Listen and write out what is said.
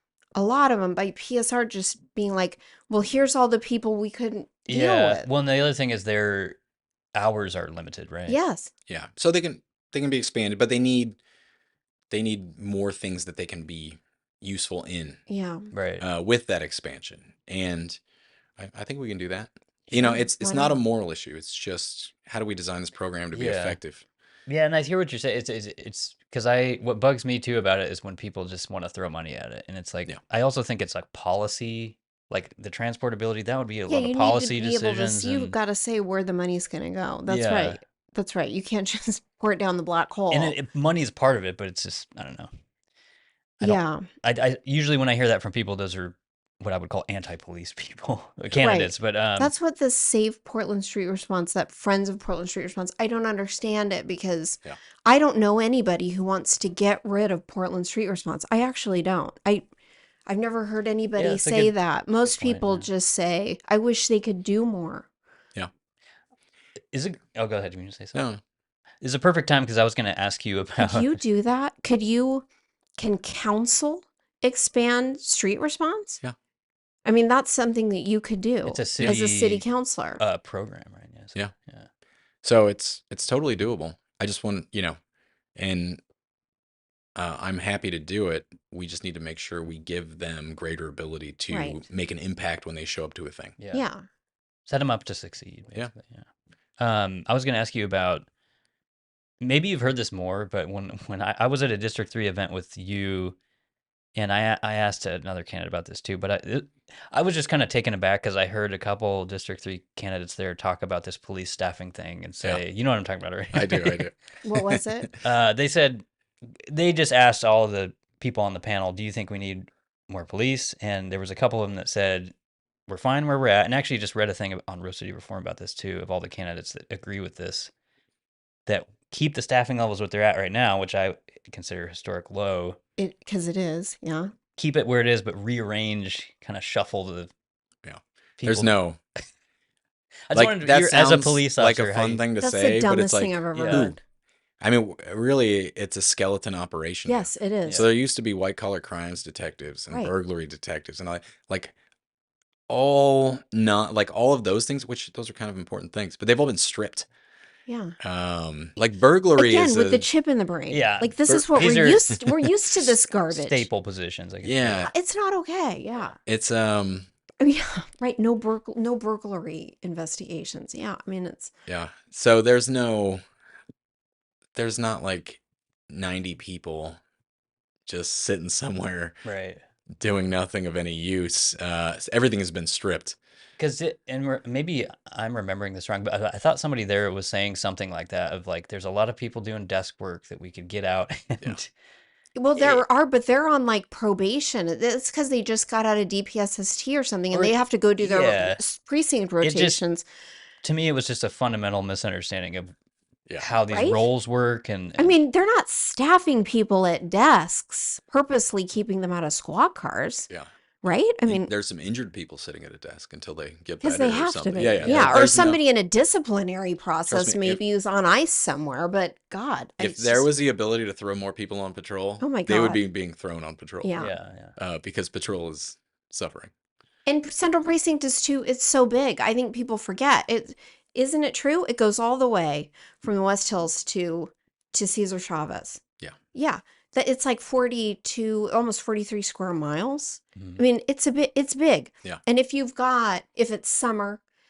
a lot of them by PSR just being like, well, here's all the people we couldn't deal Yeah. with. Well, and the other thing is their hours are limited, right? Yes. Yeah. So they can they can be expanded, but they need they need more things that they can be useful in Yeah. Right. uh, with that expansion, and I, I think we can do that. You know, Sure, it's it's why not a not? moral issue. It's just how do we design this program to be Yeah. effective? yeah, and I hear what you're saying. It's it's it's because I what bugs me too about it is when people just want to throw money at it, and it's like Yeah. I also think it's like policy, like the transportability. That would be a yeah, lot you of policy need to be able to decisions. see, you've and- got to say where the money's going to go. That's Yeah. right. That's right. You can't just pour it down the black hole. and it, it- money is part of it, but it's just I don't know. I don't- yeah. I, I usually when I hear that from people, those are what I would call anti-police people candidates. But um, That's what the Save Portland Street response, that Friends of Portland Street response, I don't understand it because Yeah. I don't know anybody who wants to get rid of Portland Street response. I actually don't. I I've never heard anybody that's a say good- that. Most point, people yeah. just say, I wish they could do more. is it? Oh, go ahead. You want to say something? No, It's a perfect time because I was going to ask you Could about. you do that? Could you can council expand street response? Yeah. I mean, that's something that you could do It's a as a city, city councilor. uh, program, right? Yes. Yeah. Yeah. so it's it's totally doable. I just want you know, and uh, I'm happy to do it. We just need to make sure we give them greater ability to Right. make an impact when they show up to a thing. Yeah. yeah. Set them up to succeed. Yeah. Basically. Yeah. Um, I was going to ask you about. Maybe you've heard this more, but when when I, I was at a District Three event with you, and I I asked another candidate about this too, but I it, I was just kind of taken aback because I heard a couple District Three candidates there talk about this police staffing thing and say, you know what I'm talking about, right? I do, I do. What was it? Uh, they said they just asked all the people on the panel, "Do you think we need more police?" And there was a couple of them that said, "We're fine where we're at." And I actually, just read a thing on Real City Reform about this too, of all the candidates that agree with this, that keep the staffing levels what they're at right now, which I consider historic low. It because it is, yeah. Keep it where it is, but rearrange, kind of shuffle the. Yeah. People. There's no I just like, wanted to that hear as a sounds police like officer, a how fun you- thing to That's say, the but it's dumbest like thing I've ever yeah. heard. I mean, w- really, it's a skeleton operation. now. Yes, it is. So there used to be white collar crimes detectives and Right. burglary detectives and like like all not like all of those things, which those are kind of important things, but they've all been stripped. Yeah. Um, like burglary Again, is with a, the chip in the brain. Yeah, Like this bur- is what these we're are used. We're used to this garbage. staple positions. I guess. yeah, It's not okay. Yeah. it's um, I mean, Yeah. Right. No burgl- no burglary investigations. Yeah. I mean, it's yeah. So there's no, there's not like ninety people just sitting somewhere Right. doing nothing of any use. Uh, s- everything has been stripped. Because it, and re- maybe I'm remembering this wrong, but I, I thought somebody there was saying something like that of like, there's a lot of people doing desk work that we could get out. And well, there It- are, but they're on like probation. It's because they just got out of DPSST or something, and Or- they have to go do their yeah. s- precinct It just- rotations. to me, it was just a fundamental misunderstanding of Yeah. how these Right? roles work. And, I and- mean, they're not staffing people at desks, purposely keeping them out of squad cars, Yeah. right? I I mean, mean, there's some injured people sitting at a desk until they get better because they or have to something. be Yeah, yeah, yeah. there- or there's no- somebody in a disciplinary process me, if- maybe who's on ice somewhere but god I- if it's there just- was the ability to throw more people on patrol, Oh my they would God. be being thrown on patrol. Yeah. yeah, yeah. Uh, because patrol is suffering. and central precinct is too it's so big i think people forget it isn't it true it goes all the way from the west hills to to cesar chavez Yeah. yeah that it's like 42 almost 43 square miles Mhm. I mean, it's a bit, it's big. Yeah. And if you've got, if it's summer,